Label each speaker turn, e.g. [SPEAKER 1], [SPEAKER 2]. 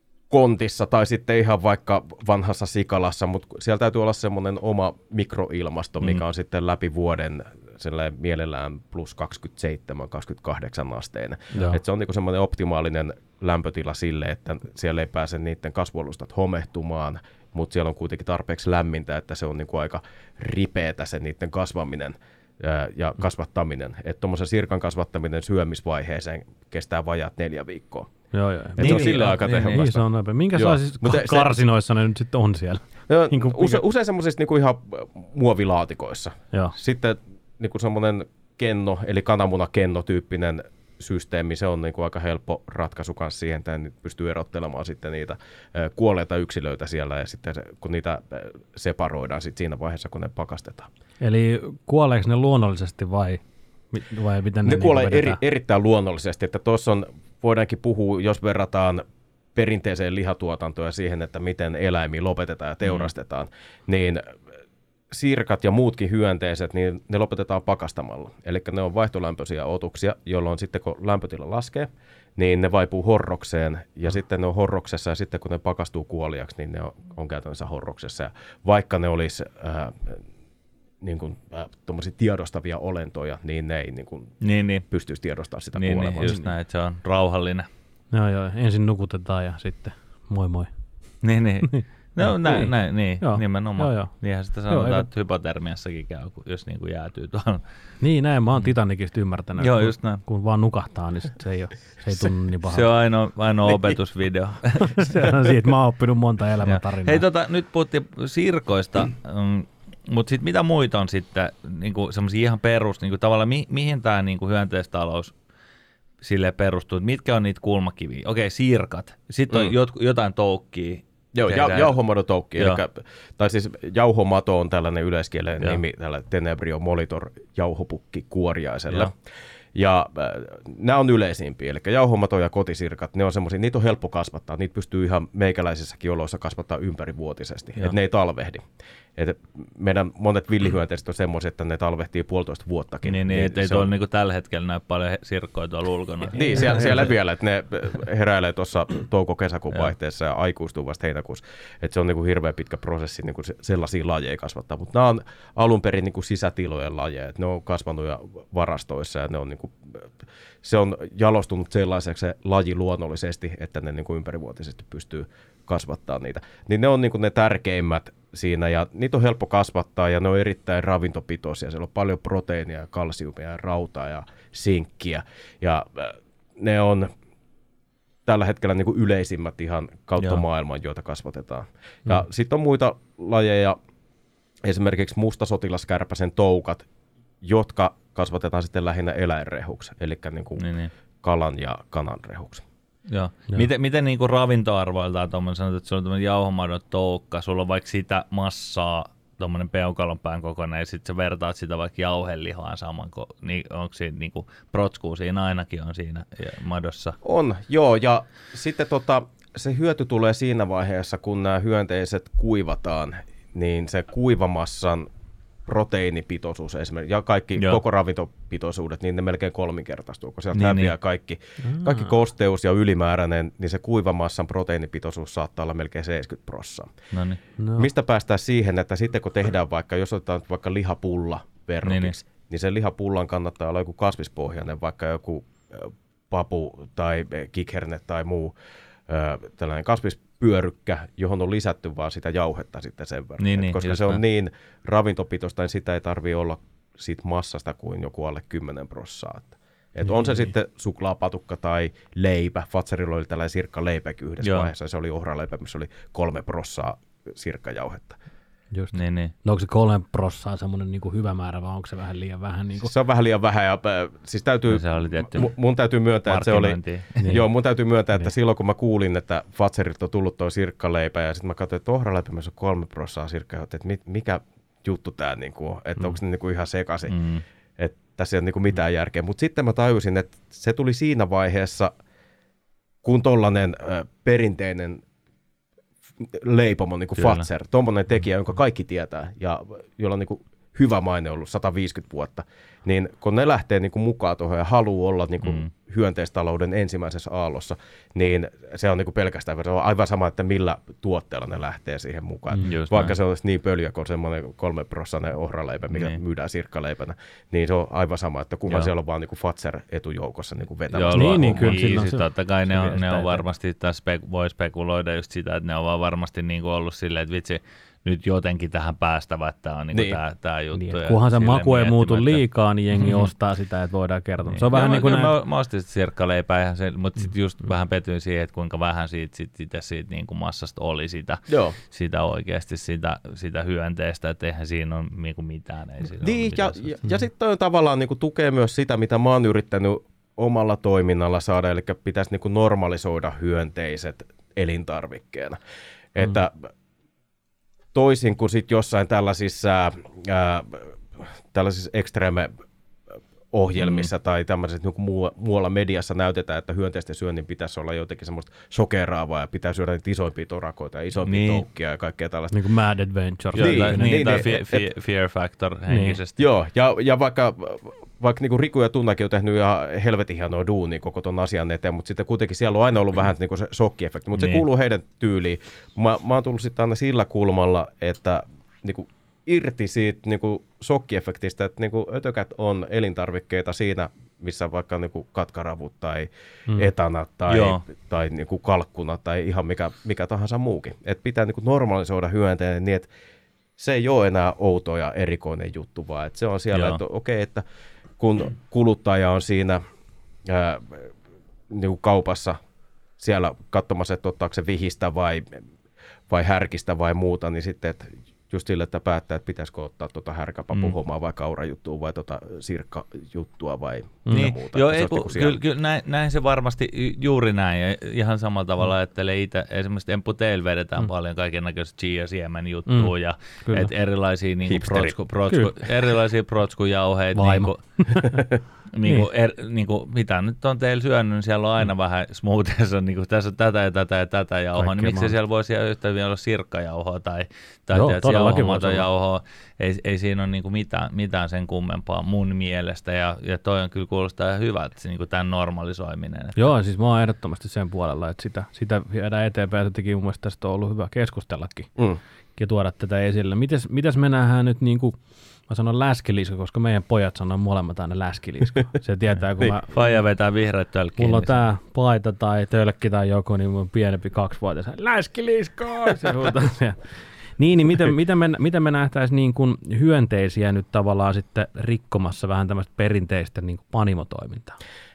[SPEAKER 1] kontissa tai sitten ihan vaikka vanhassa sikalassa, mutta siellä täytyy olla semmoinen oma mikroilmasto, mikä
[SPEAKER 2] Mm.
[SPEAKER 1] on sitten läpi vuoden mielellään plus 27-28 asteinen.
[SPEAKER 3] Joo.
[SPEAKER 1] Et se on niinku semmoinen optimaalinen lämpötila sille, että siellä ei pääse niiden kasvualustat homehtumaan, mutta siellä on kuitenkin tarpeeksi lämmintä, että se on niinku aika ripeätä se niiden kasvaminen ja kasvattaminen. Että tuommoisen sirkan kasvattaminen syömisvaiheeseen kestää vajaat neljä viikkoa.
[SPEAKER 3] Joo, joo.
[SPEAKER 1] Et se on sillä
[SPEAKER 2] joo,
[SPEAKER 1] aika
[SPEAKER 2] niin,
[SPEAKER 1] tehokasta.
[SPEAKER 3] Niin, se on nopea. Minkä
[SPEAKER 1] Joo,
[SPEAKER 3] siis
[SPEAKER 1] mutta
[SPEAKER 3] ka-
[SPEAKER 1] se-
[SPEAKER 3] karsinoissa ne nyt sitten on siellä?
[SPEAKER 1] No,
[SPEAKER 3] Niin kuin
[SPEAKER 1] use, usein semmoisissa niinku ihan muovilaatikoissa.
[SPEAKER 3] Joo.
[SPEAKER 1] Sitten niinku semmoinen kenno, eli kananmunakenno-tyyppinen systeemi, se on niinku aika helppo ratkaisu kanssa siihen, että nyt pystyy erottelemaan sitten niitä kuolleita yksilöitä siellä, ja sitten kun niitä separoidaan sit siinä vaiheessa, kun ne pakastetaan.
[SPEAKER 3] Eli kuoleeko ne luonnollisesti vai, vai miten ne,
[SPEAKER 1] Ne
[SPEAKER 3] niinku
[SPEAKER 1] kuolee eri,
[SPEAKER 3] vedetään?
[SPEAKER 1] erittäin luonnollisesti, että tuossa on voidaankin puhua, jos verrataan perinteiseen lihatuotantoon ja siihen, että miten eläimiä lopetetaan ja teurastetaan, mm. niin sirkat ja muutkin hyönteiset, niin ne lopetetaan pakastamalla. Eli ne on vaihtolämpöisiä otuksia, jolloin sitten kun lämpötila laskee, niin ne vaipuu horrokseen ja sitten ne on horroksessa ja sitten kun ne pakastuu kuoliaksi, niin ne on, on käytännössä horroksessa. Ja vaikka ne olisi äh, niin kuin, äh, tiedostavia olentoja, niin ne ei niin kuin,
[SPEAKER 2] Niin, niin.
[SPEAKER 1] pystyisi tiedostamaan sitä
[SPEAKER 2] Niin,
[SPEAKER 1] kuolemaa.
[SPEAKER 2] niin, just näin, että se on rauhallinen.
[SPEAKER 3] Joo, joo. Ensin nukutetaan ja sitten moi moi.
[SPEAKER 2] Niin, niin. No
[SPEAKER 3] Joo,
[SPEAKER 2] näin,
[SPEAKER 3] niin.
[SPEAKER 2] näin, niin,
[SPEAKER 3] Joo,
[SPEAKER 2] nimenomaan.
[SPEAKER 3] joo, joo.
[SPEAKER 2] Niinhän sitä
[SPEAKER 3] Joo,
[SPEAKER 2] sanotaan,
[SPEAKER 3] eikö-
[SPEAKER 2] että hypotermiassakin käy, jos niin kuin jäätyy tuolla.
[SPEAKER 3] Niin, näin mä oon Titanicista ymmärtänyt.
[SPEAKER 2] Joo,
[SPEAKER 3] kun-
[SPEAKER 2] just näin.
[SPEAKER 3] Kun vaan nukahtaa, niin sit se ei, ole, se ei tunnu niin pahalta.
[SPEAKER 2] Se on ainoa, ainoa opetusvideo.
[SPEAKER 3] se on siitä, mä oon oppinut monta
[SPEAKER 2] Joo.
[SPEAKER 3] elämäntarinaa.
[SPEAKER 2] Hei, tota, nyt puhuttiin sirkoista, mm, mutta sitten mitä muita on sitten niinku semmoisia ihan perus, niinku tavallaan mi, mihin tämä niinku hyönteistalous sille perustuu, mitkä on niitä kulmakiviä? Okei, sirkat. Sitten on
[SPEAKER 1] Mm.
[SPEAKER 2] jotku, jotain toukkia.
[SPEAKER 1] Joo, ja,
[SPEAKER 2] tehdään.
[SPEAKER 1] jauhomadotoukki,
[SPEAKER 2] Joo.
[SPEAKER 1] eli, tai siis jauhomato on tällainen yleiskielen nimi tällä Tenebrio molitor jauhopukki kuoriaiselle.
[SPEAKER 2] Joo.
[SPEAKER 1] Ja äh, nämä on yleisimpiä, eli jauhomato ja kotisirkat, ne on semmoisia, niitä on helppo kasvattaa, niitä pystyy ihan meikäläisissäkin oloissa kasvattaa ympärivuotisesti, että ne ei talvehdi. Et meidän monet villihyönteiset on semmoisia, että ne talvehtii puolitoista vuottakin.
[SPEAKER 2] Niin, niin, että ei tuolla
[SPEAKER 1] on-
[SPEAKER 2] niinku tällä hetkellä näy paljon sirkkoja tuolla ulkona.
[SPEAKER 1] niin, siellä, siellä vielä, että ne heräilee tuossa touko-kesäkuun vaihteessa ja aikuistuu vasta heinäkuussa. Että se on niin kuin hirveän pitkä prosessi niin kuin se- sellaisia lajeja kasvattaa. Mutta nämä on alun perin niin kuin sisätilojen lajeja. että ne on kasvanut ja varastoissa ja ne on, niin kuin, se on jalostunut sellaiseksi se laji luonnollisesti, että ne niin kuin ympärivuotisesti pystyy kasvattaa niitä. Niin ne on niin kuin ne tärkeimmät siinä ja niitä on helppo kasvattaa ja ne on erittäin ravintopitoisia. Siellä on paljon proteiinia, kalsiumia ja rautaa ja sinkkiä ja äh, ne on tällä hetkellä niin kuin yleisimmät ihan kautta.
[SPEAKER 2] Joo.
[SPEAKER 1] maailman, joita kasvatetaan. Ja mm. sitten on muita lajeja, esimerkiksi mustasotilaskärpäsen toukat, jotka kasvatetaan sitten lähinnä eläinrehuksi, eli niin kuin
[SPEAKER 2] Niin, niin.
[SPEAKER 1] kalan ja kanan rehuksi.
[SPEAKER 2] Joo. Miten, miten niinku ravintoarvoiltaan tuommoinen sanot, että sulla on tämmöinen jauhomadon toukka, sulla on vaikka sitä massaa, tuommoinen peukalonpään kokoinen, ja sitten sä vertaat sitä vaikka jauhelihaan saman, niin onko siinä niinku protskuu siinä ainakin on siinä madossa?
[SPEAKER 1] On, joo, ja sitten tota, se hyöty tulee siinä vaiheessa, kun nämä hyönteiset kuivataan, niin se kuivamassan proteiinipitoisuus esimerkiksi, ja kaikki
[SPEAKER 2] Joo.
[SPEAKER 1] Koko ravintopitoisuudet, niin ne melkein kolminkertaistuu, kun sieltä
[SPEAKER 2] Niin,
[SPEAKER 1] niin, häviää
[SPEAKER 2] niin.
[SPEAKER 1] kaikki, kaikki kosteus ja ylimääräinen, niin se kuivamassan proteiinipitoisuus saattaa olla melkein 70 prossaa.
[SPEAKER 2] No niin.
[SPEAKER 3] No.
[SPEAKER 1] Mistä päästään siihen, että sitten kun tehdään vaikka, jos otetaan vaikka lihapulla verrokiksi,
[SPEAKER 2] Niin,
[SPEAKER 1] niin, niin. sen lihapullan kannattaa olla joku kasvispohjainen, vaikka joku papu tai kikherne tai muu ö, tällainen kasvispyörykkä, johon on lisätty vaan sitä jauhetta sitten sen verran.
[SPEAKER 2] Niin,
[SPEAKER 1] Et
[SPEAKER 2] niin,
[SPEAKER 1] koska se on
[SPEAKER 2] näin.
[SPEAKER 1] niin ravintopitoista, niin sitä ei tarvitse olla siitä massasta kuin joku alle 10 prossaa. Että et on se
[SPEAKER 2] Niin.
[SPEAKER 1] sitten suklaapatukka tai leipä. Fatserilla oli tällainen sirkka leipäkin yhdessä
[SPEAKER 2] Joo.
[SPEAKER 1] vaiheessa. Se oli ohraleipä, missä oli kolme prossaa sirkkajauhetta.
[SPEAKER 3] Just.
[SPEAKER 2] Niin, niin.
[SPEAKER 3] No onko se kolme prossaa semmoinen niin hyvä määrä vai onko se vähän liian vähän? Niin kuin?
[SPEAKER 1] Se on vähän liian vähän ja äh, siis täytyy,
[SPEAKER 2] No se oli tietty
[SPEAKER 1] mu- mun täytyy myöntää, että se oli, niin. joo, mun täytyy myöntää, että
[SPEAKER 3] Niin.
[SPEAKER 1] silloin kun mä kuulin, että Fatserilta on tullut tuo sirkkaleipä ja sitten mä katsoin, että ohraleipä on kolme prossaa sirkkajauhetta, että mit, mikä juttu tämä niinku on, että mm. onko ne niinku ihan sekaisin, mm.
[SPEAKER 2] Mm.
[SPEAKER 1] että tässä ei ole niinku mitään järkeä. Mutta sitten mä tajusin, että se tuli siinä vaiheessa, kun tollainen ö, perinteinen leipomo, niin kuin
[SPEAKER 2] Kyllä.
[SPEAKER 1] Fatser, tuommoinen tekijä, jonka kaikki tietää ja jolla on niin kuin hyvä maine ollut 150 vuotta, niin kun ne lähtee niin kuin mukaan tuohon ja haluaa olla niin kuin
[SPEAKER 2] Mm.
[SPEAKER 1] hyönteistalouden ensimmäisessä aallossa, niin se on niin kuin pelkästään, se on aivan sama, että millä tuotteella ne lähtee siihen mukaan.
[SPEAKER 2] Mm, just
[SPEAKER 1] Vaikka
[SPEAKER 2] näin.
[SPEAKER 1] se olisi niin pöljä kuin semmoinen kolme prossainen ohraleipä, mikä
[SPEAKER 2] Niin.
[SPEAKER 1] niin. myydään sirkkaleipänä, niin se on aivan sama, että kunhan
[SPEAKER 2] Joo.
[SPEAKER 1] siellä on vaan niin kuin Fatser etujoukossa niin kuin
[SPEAKER 2] Joo,
[SPEAKER 1] vetämässä.
[SPEAKER 3] Niin,
[SPEAKER 2] niin,
[SPEAKER 3] niin,
[SPEAKER 2] niin,
[SPEAKER 3] kyllä, silloin
[SPEAKER 2] Siis totta kai ne on, ne on varmasti, tässä spek- voi spekuloida just sitä, että ne on vaan varmasti niin kuin ollut silleen, että vitsi, nyt jotenkin tähän päästävä, että tämä on niin
[SPEAKER 1] Niin.
[SPEAKER 2] tämä, tämä juttu.
[SPEAKER 3] Niin, kunhan se maku ei muutu liikaa, niin jengi
[SPEAKER 2] Mhm.
[SPEAKER 3] ostaa sitä, että voidaan kertoa. Se on vähän
[SPEAKER 2] Joo,
[SPEAKER 3] niin kuin näin,
[SPEAKER 2] Mä, mä ostin sitä sirkkaleipää, ihan se, mutta sitten just vähän petyin siihen, että kuinka vähän siitä, siitä, siitä, siitä niin kuin massasta oli sitä,
[SPEAKER 1] Joo.
[SPEAKER 2] sitä oikeasti, sitä, sitä hyönteistä, että eihän siinä ole niin kuin mitään. Ei siinä
[SPEAKER 1] Niin,
[SPEAKER 2] ole
[SPEAKER 1] ja,
[SPEAKER 2] mitään
[SPEAKER 1] ja, ja sitten on tavallaan niin kuin, tukee myös sitä, mitä mä oon yrittänyt omalla toiminnalla saada, eli pitäisi niin kuin, normalisoida hyönteiset elintarvikkeena. Mm. Että toisin kuin sitten jossain tällaisissa, ää, tällaisissa ekstreme ohjelmissa mm. tai tämmöisessä niin muu, muualla mediassa näytetään, että hyönteisten syönnin pitäisi olla jotenkin semmoista sokeraavaa ja pitää syödä niitä isoimpia torakoita ja isompia niin. toukkia ja kaikkea tällaista.
[SPEAKER 3] Niin kuin Mad Adventure.
[SPEAKER 2] Niin,
[SPEAKER 1] Niin,
[SPEAKER 2] niin,
[SPEAKER 1] niin,
[SPEAKER 2] tai
[SPEAKER 1] niin,
[SPEAKER 2] fe-
[SPEAKER 1] et-
[SPEAKER 2] fe- Fear Factor henkisesti.
[SPEAKER 1] Joo, ja, ja vaikka, vaikka niin Riku ja Tunnakin on tehnyt ihan helvetin hienoa duunia koko ton asian eteen, mutta sitten kuitenkin siellä on aina ollut vähän niin kuin se shokkiefekti, mutta
[SPEAKER 2] Niin.
[SPEAKER 1] se kuuluu heidän tyyliin. Mä, mä oon tullut sitten aina sillä kulmalla, että niin kuin irti siitä niin kuin shokkiefektistä, että niin kuin ötökät on elintarvikkeita siinä, missä vaikka niin kuin katkaravut tai mm. etanat tai,
[SPEAKER 2] Joo.
[SPEAKER 1] tai niin kuin kalkkuna tai ihan mikä, mikä tahansa muukin. Et pitää niin kuin normalisoida hyönteinen niin, että se ei ole enää outo ja erikoinen juttu, vaan että se on siellä,
[SPEAKER 2] Joo.
[SPEAKER 1] että okei, että kun kuluttaja on siinä ää, niin kuin kaupassa siellä katsomassa, että ottaako se vihistä vai, vai härkistä vai muuta, niin sitten, että just sille, että päättää, että pitäisikö ottaa tuota härkäpapuhomaa vai kaurajuttua vai tuota sirkkajuttua vai mitä
[SPEAKER 2] Niin,
[SPEAKER 1] muuta.
[SPEAKER 2] joo,
[SPEAKER 1] että
[SPEAKER 2] ei, kun,
[SPEAKER 1] niinku siellä.
[SPEAKER 2] kyllä, kyllä näin, näin, se varmasti ju- juuri näin. Ja ihan samalla tavalla ajattelee itse, esimerkiksi Emputeil vedetään mm. paljon kaiken näköistä chia-siemen juttua
[SPEAKER 3] Mm,
[SPEAKER 2] ja
[SPEAKER 3] kyllä.
[SPEAKER 2] et erilaisia, niin protsku, protsku, erilaisia protskujauheita.
[SPEAKER 3] Vaimo.
[SPEAKER 2] Niin kuin, niin kuin, er, niin kuin, mitä nyt on teillä syönyt, niin siellä on aina mm. vähän smoothieissa, niin kuin tässä on tätä ja tätä ja tätä jauhoa, niin miksi siellä voisi yhtä vielä olla sirkkajauhoa tai, tai
[SPEAKER 3] Joo,
[SPEAKER 2] jauhoa. Ei, ei siinä ole niin kuin mitään, mitään sen kummempaa mun mielestä ja, ja toi on kyllä kuulostaa ihan hyvältä, se, niin kuin tämän normalisoiminen. Että,
[SPEAKER 3] Joo, siis mä oon ehdottomasti sen puolella, että sitä, sitä viedään eteenpäin. Jotenkin mun mielestä tästä on ollut hyvä keskustellakin
[SPEAKER 1] Mm.
[SPEAKER 3] ja tuoda tätä esille. Mites, mitäs me nähdään nyt niin kuin, mä sanon läskilisko, koska meidän pojat sanoo molemmat aina läskilisko. Se tietää, kun mä,
[SPEAKER 2] Faija vetää vihreät tölkkiin.
[SPEAKER 3] mulla on
[SPEAKER 2] niin
[SPEAKER 3] tää paita tai tölkki tai joku, niin mun pienempi kaksivuotias. Läskilisko! Se huutaa siellä. Niin, niin miten, miten, me, miten me nähtäisiin niin kuin hyönteisiä nyt tavallaan sitten rikkomassa vähän tämmöistä perinteistä niin kuin panimotoimintaa?